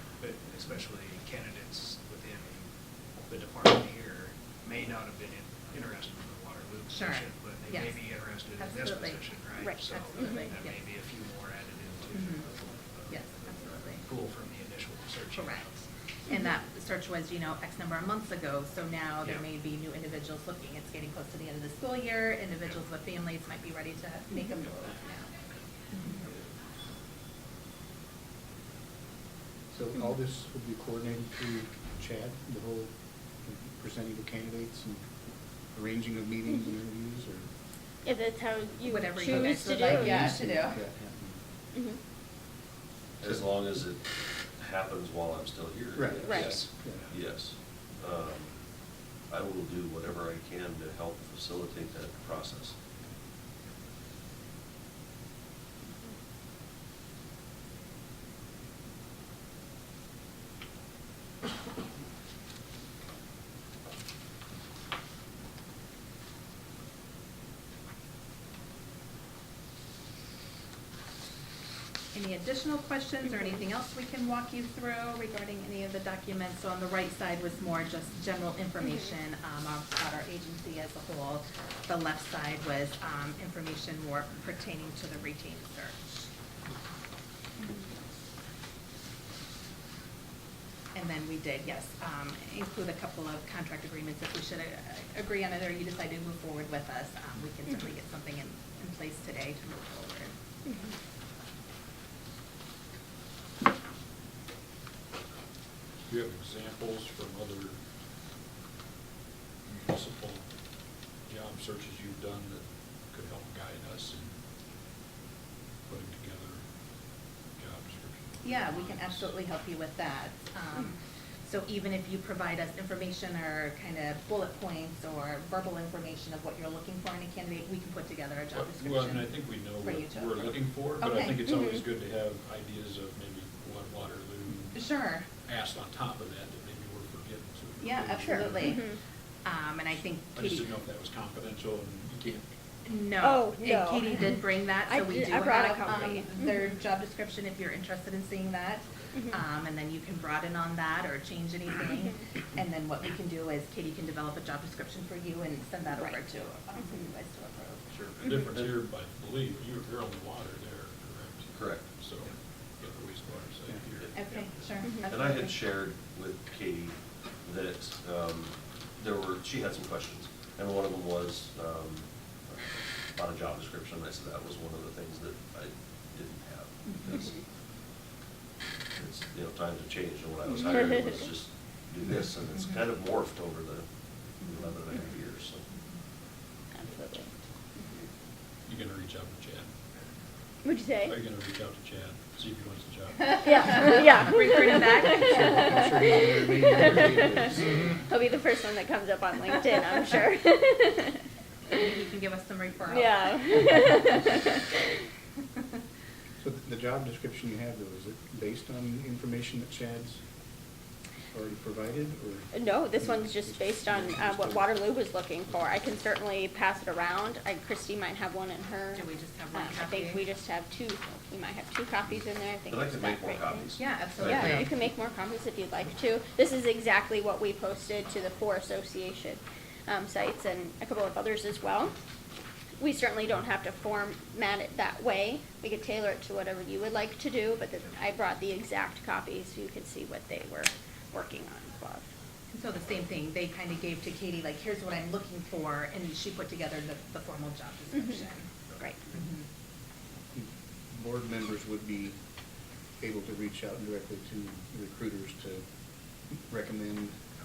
But especially candidates within the department here may not have been in- interested in the Waterloo Sure. position, but they may Yes. be interested in this Absolutely. position, right? Right. So Absolutely. that may Yes. be a few more added into Mhm. the- Yes, absolutely. the pool from the initial search. you Correct. have. And that search was, you know, X number of months ago, so now there Yeah. may be new individuals looking. It's getting close to the end of the school year, individuals with families might be ready to make a move Mm-hmm. now. So all this will be coordinated through Chad, the whole presenting of candidates and arranging of meetings and interviews or? If that's how you Whatever you choose guys to would do. Mm-hmm. like, it. yeah, to do. Mm-hmm. Yeah, yeah. Mhm. As long as it happens while I'm still here. Right. yes. Right. Yes. Yeah. Yes. Um, I will do whatever I can to help facilitate that process. Any additional questions or anything else we can walk you through regarding any of the documents? So on the right side was more just general information Mm-hmm. um, about our agency as a whole. The left side was um, information more pertaining to the retained search. And then we did, yes, um, include a couple of contract agreements if we should uh, agree on it or you decide to move forward with us. um, We can certainly get something in, in place today to move forward. Mhm. Do you have examples from other municipal job searches you've done that could help guide us in putting together job descriptions? Yeah, we can absolutely help you with that. Um, So even if you provide us information or kind of bullet points or verbal information of what you're looking for in a candidate, we can put together a job description. Well, I mean, I think we know for you to- what we're looking for, but I Okay. mm-hmm. think it's always Mhm. good to have ideas of maybe what Waterloo Sure, asked on top of that that maybe we're forgetting. so we can yeah, maybe- absolutely. Mhm. Um, and I think I just Katie, didn't know if that was confidential and you can't no, Oh, and no. Katie did bring that, I so we did- do I brought a have, um, copy. their Mhm. job description if you're interested in seeing that. Mhm. Um, and then you can broaden on that or change anything. And then what we can do is Katie can develop a job description for you and send that over to, um, for you guys to approve. Sure, the difference here, I believe, you're, you're on the water there, Correct. correct? So, you have the wastewater side here. Okay, sure. Mhm. And I absolutely. had shared with Katie that um, there were, she had some questions, and one of them was um, about a job description. I said that was one of the things that I didn't have. Mm-hmm. because It's, you know, times have changed, and when I was hired, it was just do this, and it's kind of morphed over the eleven and a half years, so. Mm-hmm. Absolutely. You gonna reach out to Chad? What'd you say? Are you gonna reach out to Chad, see if he wants the job? Yeah, yeah. Recruit him I'm sure he's one of their main recruiters. He'll be the first one that comes up on LinkedIn, I'm sure. Maybe you can give us some referrals. Yeah. So th- the job description you have though, is it based on information that Chad's already provided or? No, this one's just based on uh, what Just- Waterloo was looking for. I can certainly pass it around. I- Christie might have one in her. Do we just have one Um, I think copy? we just have two, we might have two copies in there, I think. I'd like it's to make that more right there. copies. Yeah, absolutely. Yeah, Yeah. you can make more comments if you'd like to. This is exactly what we posted to the four association um, sites and a couple of others as well. We certainly don't have to format it that way. We could tailor it to whatever you would like to do, but the- I brought the exact copies so you could see what they were working on above. And So the same thing, they kind of gave to Katie, like, here's what I'm looking for, and she put together the, the formal job description. Mm-hmm. Right. Mhm. Board members would be able to reach out directly to recruiters to recommend